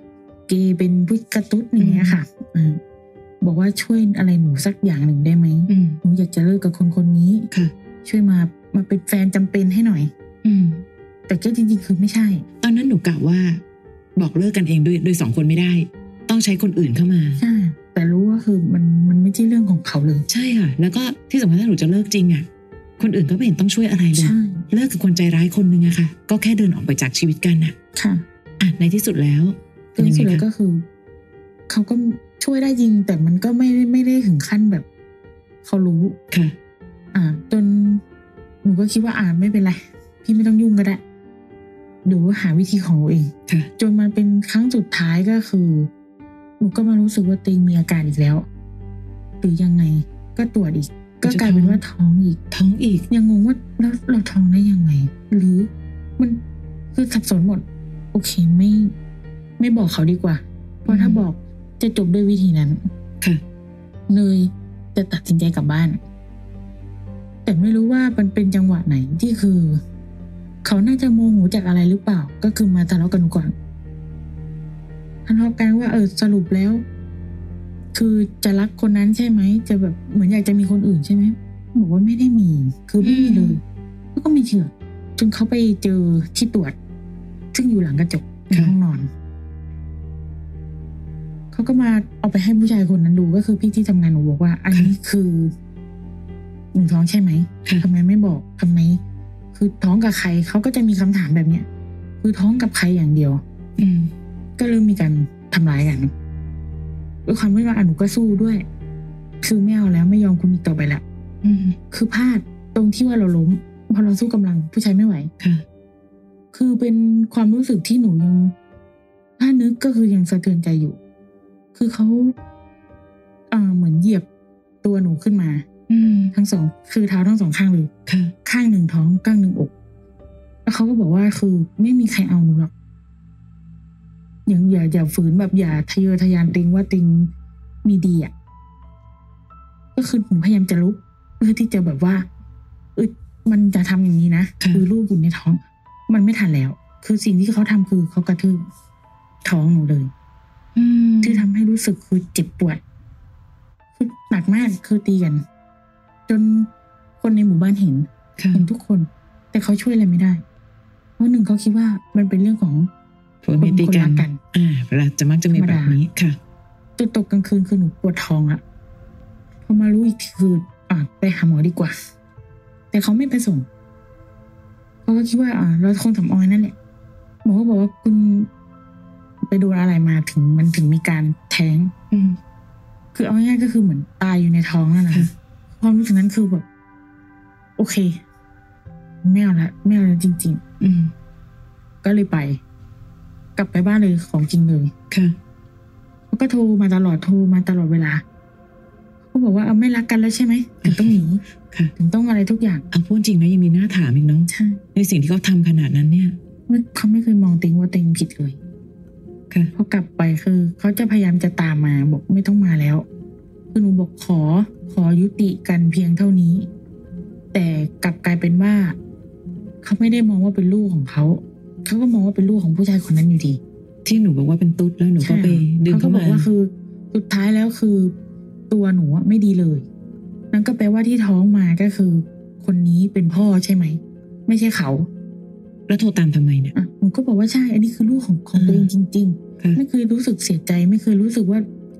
เกย์เป็นผู้กระตุ้นอย่างเงี้ยค่ะอืมบอกว่าช่วยอะไรหนูสักอย่างหนึ่งได้ไหม อืม หนูอยากจะเลิกกับคนคนนี้ ค่ะ ช่วยมามาเป็นแฟนจำเป็นให้หน่อย อืม แต่ก็จริงๆ คือไม่ใช่ ตอนนั้นหนูกะว่า บอกเลิกกันเองด้วยโดยสองคนไม่ได้ ต้องใช้คนอื่นเข้ามา ใช่ แต่รู้ว่าคือมันมันไม่ใช่เรื่องของเขาเลย ใช่ค่ะ แล้วก็ที่สำคัญถ้าหนูจะเลิกจริงอะคนอื่นก็ไม่เห็นต้องช่วยอะไรเลย ใช่ เลิกกับคนใจร้ายคนนึงอะค่ะ ก็แค่เดินออกไปจากชีวิตกันอะ ค่ะ อ่ะ ในที่สุดแล้ว ในที่สุด เป็น แล้ ยั ว งไง ก็ คะ คือ เขาก็ช่วยได้จริง แต่มันก็ไม่ได้ไม่ได้ถึงขั้นแบบ เขารู้ ค่ะ อ่าจนหนูก็คิดว่าอ่านไม่เป็นไร พี่ไม่ต้องยุ่งก็ได้เดี๋ยวหาวิธีของเราเอง ค่ะ จนมาเป็นครั้งสุดท้ายก็คือ หนูก็มารู้สึกว่าตัวเองมีอาการอีกแล้ว หรือยังไง ก็ตรวจอีก ก็กลายเป็นว่าท้องอีก ท้องอีก ยังงงว่าแล้วเราท้องได้ยังไง หรือมันคือสับสนหมด โอเคไม่ ไม่บอกเขาดีกว่า เพราะถ้า อืม บอกจะจบด้วยวิธีนั้น ค่ะ เลยจะตัดสินใจกลับบ้าน แต่ไม่รู้ว่ามันเป็นจังหวะไหนที่คือ เขาน่าจะโมโหจากอะไรหรือเปล่า ก็คือมาทะเลาะกันก่อนทะเลาะกันว่าเออสรุปแล้ว คือจะรักคนนั้นใช่ไหมจะแบบเหมือนอยากจะมีคนอื่นใช่ไหมบอกว่าไม่ได้มี คือไม่มีเลย แล้วก็ไม่เชื่อจนเขาไปเจอที่ตรวจ ซึ่งอยู่หลังกระจกใน ค่ะ ห้องนอน เขาก็มาเอาไปให้ผู้ชายคนนั้นดูก็คือพี่ที่ทำงานหนูบอกว่า อันนี้คือหนูท้องใช่ไหม ค่ะ ทำไมไม่บอกทำไม คือท้องกับใครเขาก็จะมีคำถามแบบเนี้ย คือท้องกับใครอย่างเดียว อืม ก็เริ่มมีการทำร้ายกันด้วยความที่ว่าอ่ะหนูก็สู้ด้วย คือไม่เอาแล้วไม่ยอมคุณอีกต่อไปละ อืม คือพลาดตรงที่ว่าเราล้มพอเราสู้กำลังผู้ชายไม่ไหว ค่ะ คือเป็นความรู้สึกที่หนูยังถ้านึกก็คือยังสะเทือนใจอยู่ คือเขาเอ่อเหมือนเหยียบตัวหนูขึ้นมา อืม ทั้งสอง คือเท้าทั้งสองข้างเลย ค่ะ ข้างหนึ่งท้องข้างหนึ่งอก แล้วเขาก็บอกว่าคือไม่มีใครเอาหนูหรอกอย่างอย่าอย่าฝืนแบบอย่าทะเยอทะยานติงว่าติงมีดีอ่ะ ก็คือผมพยายามจะลุกเพื่อที่จะแบบว่าอึดมันจะทำอย่างนี้นะคือลูกอยู่ในท้อง มันไม่ทันแล้ว คือสิ่งที่เขาทำคือเขากระทืบท้องหนูเลย อืม ที่ทำให้รู้สึกคือเจ็บปวดคือหนักมากคือตีกัน จนคนในหมู่บ้านเห็น ค่ะ เห็นทุกคน แต่เขาช่วยอะไรไม่ได้ เพราะหนึ่งเขาคิดว่ามันเป็นเรื่องของ ผัวเมียตีกันคนรักกัน อ่าเวลาจะมักจะมีแบบนี้ค่ะ จนตกกลางคืนคือหนูปวดท้องอะพอมารู้อีกทีคืออ่ะไปหาหมอดีกว่า แต่เขาไม่ไปส่งเขาก็คิดว่า อ่ะเราคงทำออยนั่นแหละหมอก็บอกว่าคุณไปโดนอะไรมาถึงมันถึงมีการแท้ง อืม คือเอาง่ายๆก็คือเหมือนตายอยู่ในท้องนั่นแหละ ค่ะ ความรู้สึกนั้นคือแบบโอเคไม่เอาละไม่เอาละจริง ๆ อืม ก็เลยไป กลับไปบ้านเลยของจริงเลย ค่ะ แล้วก็โทรมาตลอดโทรมาตลอดเวลาเขาบอกว่าเอาไม่รักกันแล้วใช่ไหมถึงต้องหนี ค่ะ ถึงต้องอะไรทุกอย่าง เอาพูดจริงนะยังมีหน้าถามอีกเนาะ ใช่ ในสิ่งที่เขาทำขนาดนั้นเนี่ย ไม่เขาไม่เคยมองติงว่าติงผิดเลย ค่ะ พอกลับไปคือเขาจะพยายามจะตามมาบอกไม่ต้องมาแล้วคือหนูบอกขอขอยุติกันเพียงเท่านี้ แต่กลับกลายเป็นว่าเขาไม่ได้มองว่าเป็นลูกของเขาเขาก็มองว่าเป็นลูกของผู้ชายคนนั้นอยู่ดี ที่หนูบอกว่าเป็นตุ๊ดแล้วหนูก็ไปดึง เขา เข้า ก็มาบอกว่าคือสุดท้ายแล้วคือ ตัวหนูอะไม่ดีเลย นั่นก็แปลว่าที่ท้องมาก็คือ คนนี้เป็นพ่อใช่ไหม ไม่ใช่เขา แล้วโทรตามทำไมเนี่ย อ่ะหนูก็บอกว่าใช่ อันนี้คือลูกของของตัวเองจริง ค่ะ ๆ ไม่เคยรู้สึกเสียใจ ไม่เคยรู้สึกว่า